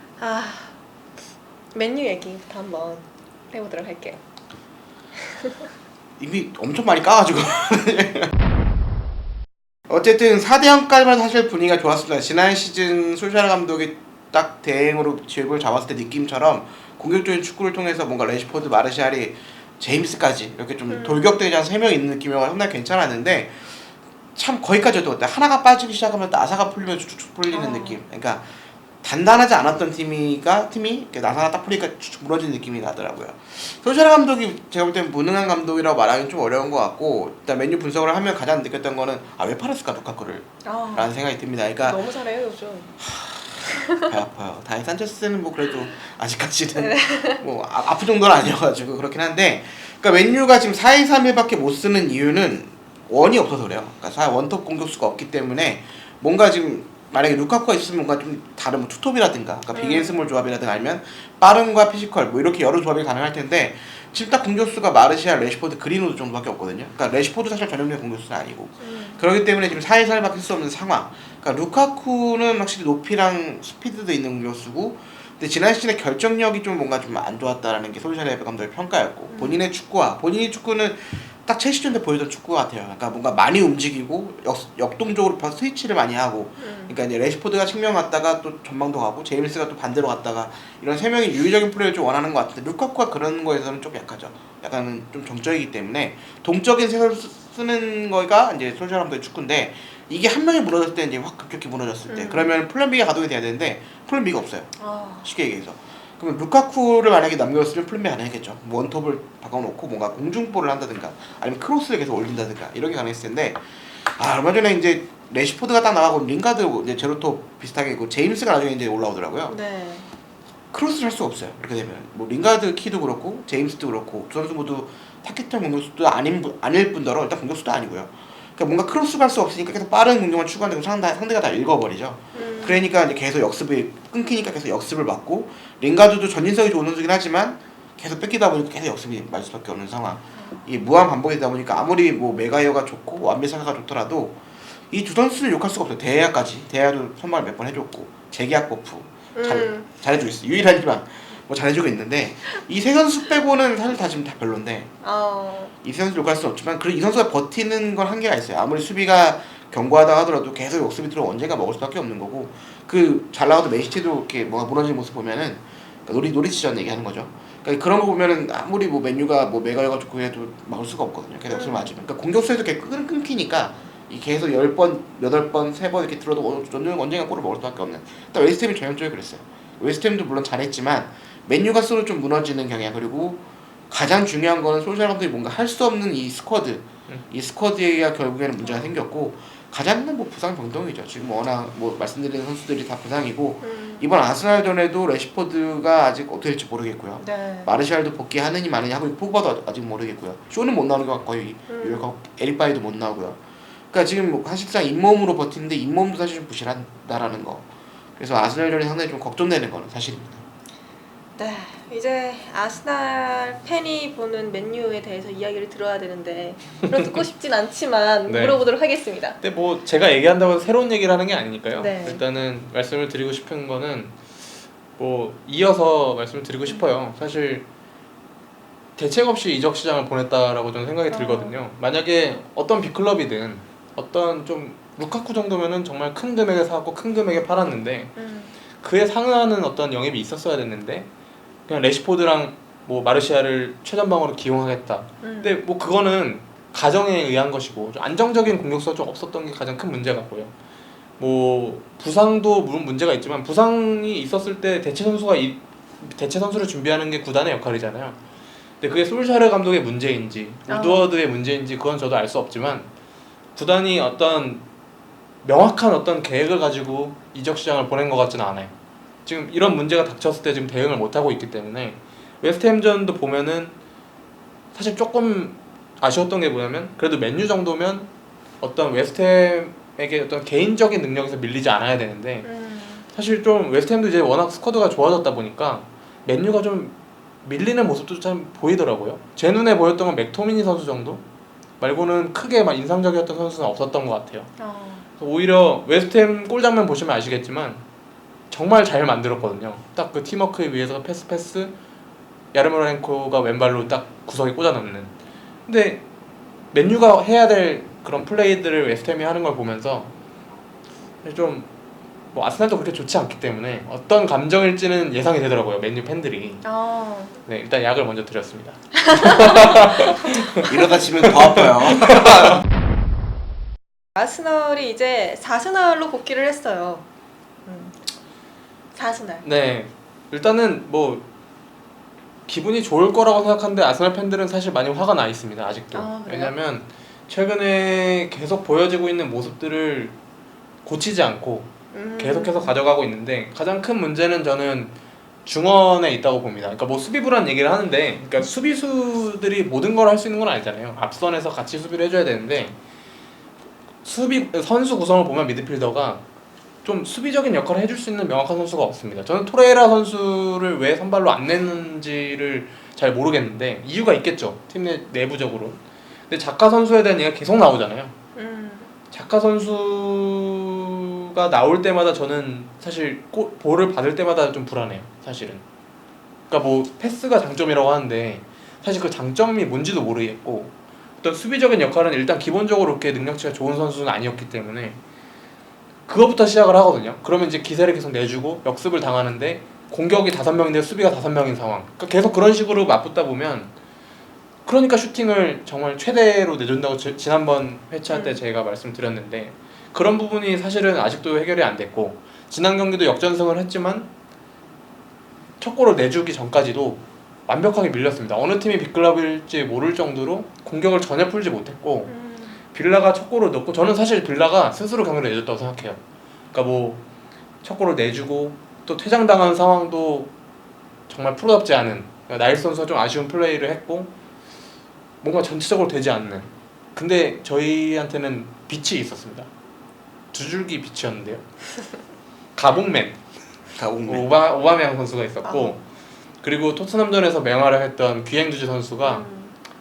아, 맨유 얘기부터 한번 해보도록 할게요. 이미 엄청 많이 까가지고 어쨌든 4대 0까지만 사실 분위기가 좋았습니다. 지난 시즌 솔샤르 감독이 딱 대행으로 지역을 잡았을 때 느낌처럼 공격적인 축구를 통해서 뭔가 레시포드, 마르시알이 제임스까지 이렇게 좀 음. 돌격대장 3명 있는 느낌이어서 상당히 괜찮았는데 참 거기까지도 하나가 빠지기 시작하면 또 아사가 풀리면 쭉쭉 풀리는 어. 느낌. 그러니까 단단하지 않았던 팀이가 팀이 나사가 딱 풀리니까 쭉쭉 무너지는 느낌이 나더라고요. 솔샤르 감독이 제가 볼 때는 무능한 감독이라고 말하기는 좀 어려운 것 같고 일단 메뉴 분석을 하면 가장 느꼈던 거는 아 왜 팔았을까 루카쿠를 아, 라는 생각이 듭니다. 그러니까 너무 잘해요 요즘. 배 아파요. 다이 산체스는 뭐 그래도 아직까지는 뭐 아, 아픈 정도는 아니어가지고 그렇긴 한데 그러니까 맨유가 지금 4-2-3-1밖에 못 쓰는 이유는 원이 없어서 그래요. 그러니까 사- 원톱 공격수가 없기 때문에 뭔가 지금 만약에 루카쿠가 있으면 뭔가 좀 다른 뭐 투톱이라든가 그러니까 음. 비게인스몰 조합이라든가 아니면 빠른과 피지컬 뭐 이렇게 여러 조합이 가능할 텐데 지금 딱 공격수가 마르시알, 레시포드, 그린우드 정도밖에 없거든요. 그러니까 레시포드 사실 전형적인 공격수는 아니고 음. 그렇기 때문에 지금 4-2-4-1밖에 쓸수 없는 상황. 그러니까 루카쿠는 확실히 높이랑 스피드도 있는 공격수고 근데 지난 시즌에 결정력이 좀 뭔가 좀 안 좋았다라는 게 솔샤르 감독의 평가였고 음. 본인의 축구와 본인의 축구는 딱 첼시전 때 보여줬던 축구 같아요. 그러니까 뭔가 많이 움직이고 역, 역동적으로 바- 스위치를 많이 하고 음. 그러니까 이제 레시포드가 측면 갔다가 또 전방도 가고 제임스가 또 반대로 갔다가 이런 세 명이 유의적인 플레이를 좀 원하는 것 같은데 루카쿠가 그런 거에서는 좀 약하죠. 약간 좀 정적이기 때문에 동적인 쓰- 쓰는 거가 이제 솔샤르 감독의 축구인데 이게 한 명이 무너졌을 때 이제 확 급격히 무너졌을 때 음. 그러면 플랜 B가 가동이 돼야 되는데 플랜 B가 없어요. 아, 쉽게 얘기해서 그러면 루카쿠를 만약에 남겼으면 플랜 B 가능했겠죠. 뭐 원톱을 바꿔놓고 뭔가 공중볼을 한다든가 아니면 크로스를 계속 올린다든가 이런 게 가능했을 텐데 아 얼마 전에 이제 레시포드가 딱 나가고 링가드 이제 제로톱 비슷하게 그 제임스가 나중에 이제 올라오더라고요. 네. 크로스를 할 수가 없어요. 이렇게 되면. 뭐 링가드 키도 그렇고 제임스도 그렇고 두 선수 모두 타겟형 공격수도 아닌 분- 아닐 뿐더러 일단 공격수도 아니고요 그러니까 뭔가 크로스가 할수 없으니까 계속 빠른 공격만 추구하는 거 상대, 상대가 다 읽어버리죠 음. 그러니까 이제 계속 역습이 끊기니까 계속 역습을 받고 링가드도 전진성이 좋은 선수긴 하지만 계속 뺏기다 보니까 계속 역습이 맞을 수밖에 없는 상황. 이게 무한 반복이다 보니까 아무리 뭐 메가이어가 좋고 완비사가가 좋더라도 이 두 선수를 욕할 수가 없어요. 대야까지 대야도 선발을 몇번 해줬고 재계약 버프 잘 음. 잘해주고 있어. 유일하지만 뭐 잘해주고 있는데 이세 선수 빼고는 사실 다 지금 다 별론데 어. 이 선수 욕할 수는 없지만 그이 선수가 버티는 건 한계가 있어요. 아무리 수비가 견고하다 하더라도 계속 역습이 들어 언젠가 먹을 수밖에 없는 거고 그 잘 나가도 맨시티도 이렇게 뭐가 무너지는 모습 보면은 그러니까 노리 노리치전 얘기하는 거죠. 그러니까 그런 거 보면은 아무리 뭐 맨유가 뭐 메가여가 좋고 해도 막을 수가 없거든요. 계속 음. 맞으면. 그러니까 공격수에서 계속 끊, 끊기니까 이 계속 열 번, 여덟 번, 세번 이렇게 들어도 언젠가 언젠가 골을 먹을 수밖에 없는. 일단 웨스트햄이 전형적으로 그랬어요. 웨스트햄도 물론 잘했지만 맨유가 스스로 좀 무너지는 경향. 그리고 가장 중요한 거는 솔샤르 감독이 뭔가 할 수 없는 이 스쿼드. 이 스쿼드가 결국에는 문제가 생겼고 가장 큰뭐 부상 병동이죠. 지금 워낙 뭐 말씀드리는 선수들이 다 부상이고 음. 이번 아스날전에도 레시포드가 아직 어떻게 될지 모르겠고요. 네. 마르시알도 복귀하느니 마느니 하고 포그바도 아직 모르겠고요. 쇼는 못 나오는 것 거의 음. 유력하고 에릭바이도 못 나오고요. 그러니까 지금 뭐 사실상 잇몸으로 버티는데 잇몸도 사실 좀 부실하다라는 거. 그래서 아스날전이 상당히 좀 걱정되는 거는 사실입니다 네, 이제 아스날 팬이 보는 맨유에 대해서 이야기를 들어야 되는데 물론 듣고 싶진 않지만 네. 물어보도록 하겠습니다. 근데 뭐 제가 얘기한다고 해서 새로운 얘기를 하는 게 아니니까요. 네. 일단은 말씀을 드리고 싶은 거는 뭐 이어서 말씀을 드리고 싶어요. 사실 대책 없이 이적 시장을 보냈다라고 저는 생각이 어. 들거든요. 만약에 어떤 빅클럽이든 어떤 좀 루카쿠 정도면은 정말 큰 금액에 사고 큰 금액에 팔았는데 음. 그에 상응하는 어떤 영입이 있었어야 됐는데 그냥 레시포드랑 뭐 마르시아를 최전방으로 기용하겠다. 음. 근데 뭐 그거는 가정에 의한 것이고 좀 안정적인 공격수가 좀 없었던 게 가장 큰 문제 같고요. 뭐 부상도 물론 문제가 있지만 부상이 있었을 때 대체 선수가 이, 대체 선수를 준비하는 게 구단의 역할이잖아요. 근데 그게 솔샤르 감독의 문제인지 아. 우드워드의 문제인지 그건 저도 알 수 없지만 구단이 어떤 명확한 어떤 계획을 가지고 이적 시장을 보낸 것 같지는 않아요. 지금 이런 문제가 닥쳤을 때 지금 대응을 못 하고 있기 때문에 웨스트햄전도 보면은 사실 조금 아쉬웠던 게 뭐냐면 그래도 맨유 정도면 어떤 웨스트햄에게 어떤 개인적인 능력에서 밀리지 않아야 되는데 음. 사실 좀 웨스트햄도 이제 워낙 스쿼드가 좋아졌다 보니까 맨유가 좀 밀리는 모습도 참 보이더라고요. 제 눈에 보였던 건 맥토미니 선수 정도 말고는 크게 막 인상적이었던 선수는 없었던 것 같아요. 어. 오히려 웨스트햄 골 장면 보시면 아시겠지만 정말 잘 만들었거든요. 딱 그 팀워크에 의해서 패스 패스 야르모렌코가 왼발로 딱 구석에 꽂아 넣는. 근데 맨유가 해야 될 그런 플레이들을 웨스트햄이 하는 걸 보면서 좀 뭐 아스날도 그렇게 좋지 않기 때문에 어떤 감정일지는 예상이 되더라고요. 맨유 팬들이. 어. 네, 일단 약을 먼저 드렸습니다. 이러다 지면 더 아파요. 아스널이 이제 4스널로 복귀를 했어요. 음. 4스널. 네, 일단은 뭐 기분이 좋을 거라고 생각하는데 아스날 팬들은 사실 많이 화가 나 있습니다 아직도. 아? 왜냐면 최근에 계속 보여지고 있는 모습들을 고치지 않고 음. 계속해서 가져가고 있는데 가장 큰 문제는 저는 중원에 있다고 봅니다. 그러니까 뭐 수비부란 얘기를 하는데, 그러니까 수비수들이 모든 걸 할 수 있는 건 아니잖아요. 앞선에서 같이 수비를 해줘야 되는데 수비 선수 구성을 보면 미드필더가 좀 수비적인 역할을 해줄 수 있는 명확한 선수가 없습니다. 저는 토레이라 선수를 왜 선발로 안 냈는지를 잘 모르겠는데 이유가 있겠죠. 팀 내 내부적으로. 근데 자카 선수에 대한 얘기가 계속 나오잖아요. 음. 자카 선수가 나올 때마다 저는 사실 골, 볼을 받을 때마다 좀 불안해요. 사실은. 그러니까 뭐 패스가 장점이라고 하는데 사실 그 장점이 뭔지도 모르겠고 어떤 수비적인 역할은 일단 기본적으로 그렇게 능력치가 좋은 선수는 아니었기 때문에 그거부터 시작을 하거든요. 그러면 이제 기세를 계속 내주고 역습을 당하는데 공격이 다섯 명인데 수비가 다섯 명인 상황. 그러니까 계속 그런 식으로 맞붙다 보면 그러니까 슈팅을 정말 최대로 내준다고 지, 지난번 회차할 때 음. 제가 말씀드렸는데 그런 부분이 사실은 아직도 해결이 안 됐고 지난 경기도 역전승을 했지만 첫 골을 내주기 전까지도 완벽하게 밀렸습니다. 어느 팀이 빅클럽일지 모를 정도로 공격을 전혀 풀지 못했고 음. 빌라가 첫 골을 넣고 저는 사실 빌라가 스스로 경기를 내줬다고 생각해요. 그러니까 뭐 첫 골을 내주고 또 퇴장당한 상황도 정말 프로답지 않은 그러니까 나일 선수가 좀 아쉬운 플레이를 했고 뭔가 전체적으로 되지 않는 근데 저희한테는 빛이 있었습니다. 두 줄기 빛이었는데요. 가봉맨 가공맨. 오바 오바메양 선수가 있었고 그리고 토트넘전에서 맹활약 했던 귀행두지 선수가 음.